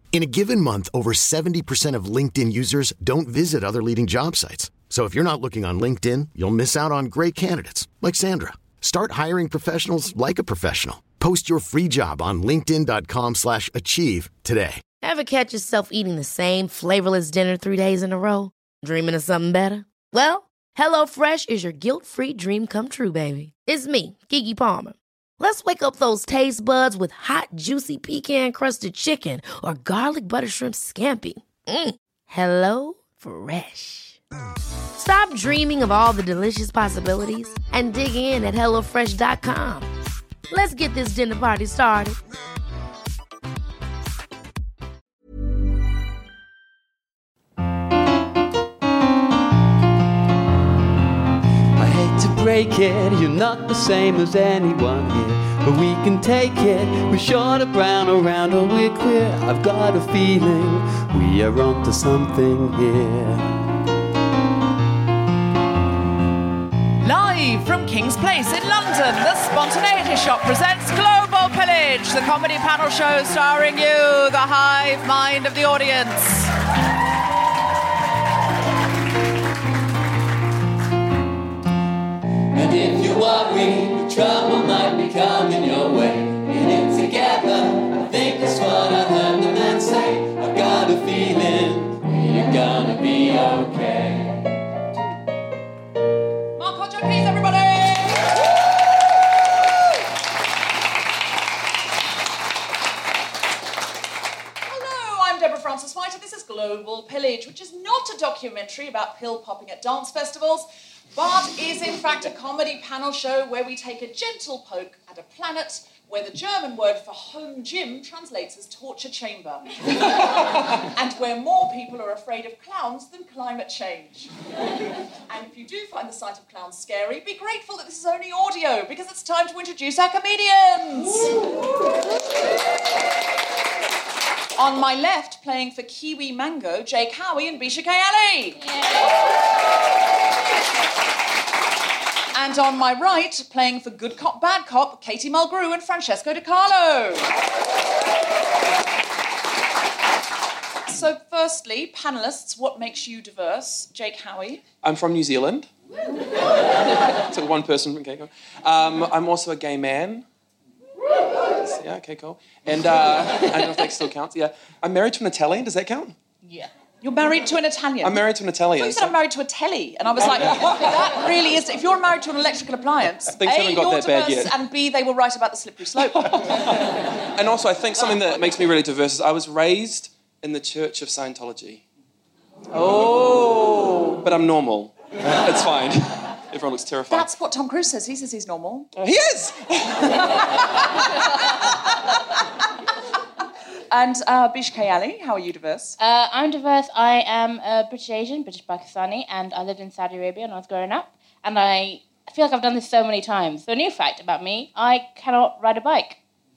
In a given month, over 70% of LinkedIn users don't visit other leading job sites. So if you're not looking on LinkedIn, you'll miss out on great candidates like Sandra. Start hiring professionals like a professional. Post your free job on linkedin.com slash achieve today. Ever catch yourself eating the same flavorless dinner three days in a row? Dreaming of something better? Well, HelloFresh is your guilt-free dream come true, baby. It's me, Gigi Palmer. Let's wake up those taste buds with hot, juicy pecan-crusted chicken or garlic butter shrimp scampi. Mm. Hello Fresh. Stop dreaming of all the delicious possibilities and dig in at HelloFresh.com. Let's get this dinner party started. I hate to break it, you're not the same as anyone here. But we can take it, we're short of brown around or we're queer. I've got a feeling we are onto something here. Live from King's Place in London, the Spontaneity Shop presents Global Pillage, the comedy panel show starring you, the hive mind of the audience. And if you worry, trouble might be coming your way. In it together, I think that's what I heard the man say. I've got a feeling we are gonna be okay. Mark Hodgson, please, everybody. Hello, I'm Deborah Francis White, and this is Global Pillage, which is not a documentary about pill popping at dance festivals, but is in fact a comedy panel show where we take a gentle poke at a planet where the German word for home gym translates as torture chamber, and where more people are afraid of clowns than climate change. And if you do find the sight of clowns scary, be grateful that this is only audio because it's time to introduce our comedians. On my left, playing for Kiwi Mango, Jake Howie and Bisha K. Ali. And on my right, playing for Good Cop, Bad Cop, Katie Mulgrew and Francesco De Carlo. So, firstly, panelists, what makes you diverse? Jake Howie. I'm from New Zealand. Took one person from Keiko. Um, I'm also a gay man. Yeah, okay, cool. And uh, I don't know if that still counts. Yeah, I'm married to an Italian. Does that count? Yeah. You're married to an Italian. I'm married to an Italian. You said so- I'm married to a telly, and I was like, that really is. If you're married to an electrical appliance, Things A, haven't got you're that bad diverse, yet. and B, they were right about the slippery slope. and also, I think something that makes me really diverse is I was raised in the Church of Scientology. Oh. But I'm normal. It's fine. Everyone looks terrified. That's what Tom Cruise says. He says he's normal. he is! And uh, Bish K. Ali, how are you diverse? Uh, I'm diverse. I am a British Asian, British Pakistani, and I lived in Saudi Arabia when I was growing up. And I feel like I've done this so many times. So, a new fact about me I cannot ride a bike.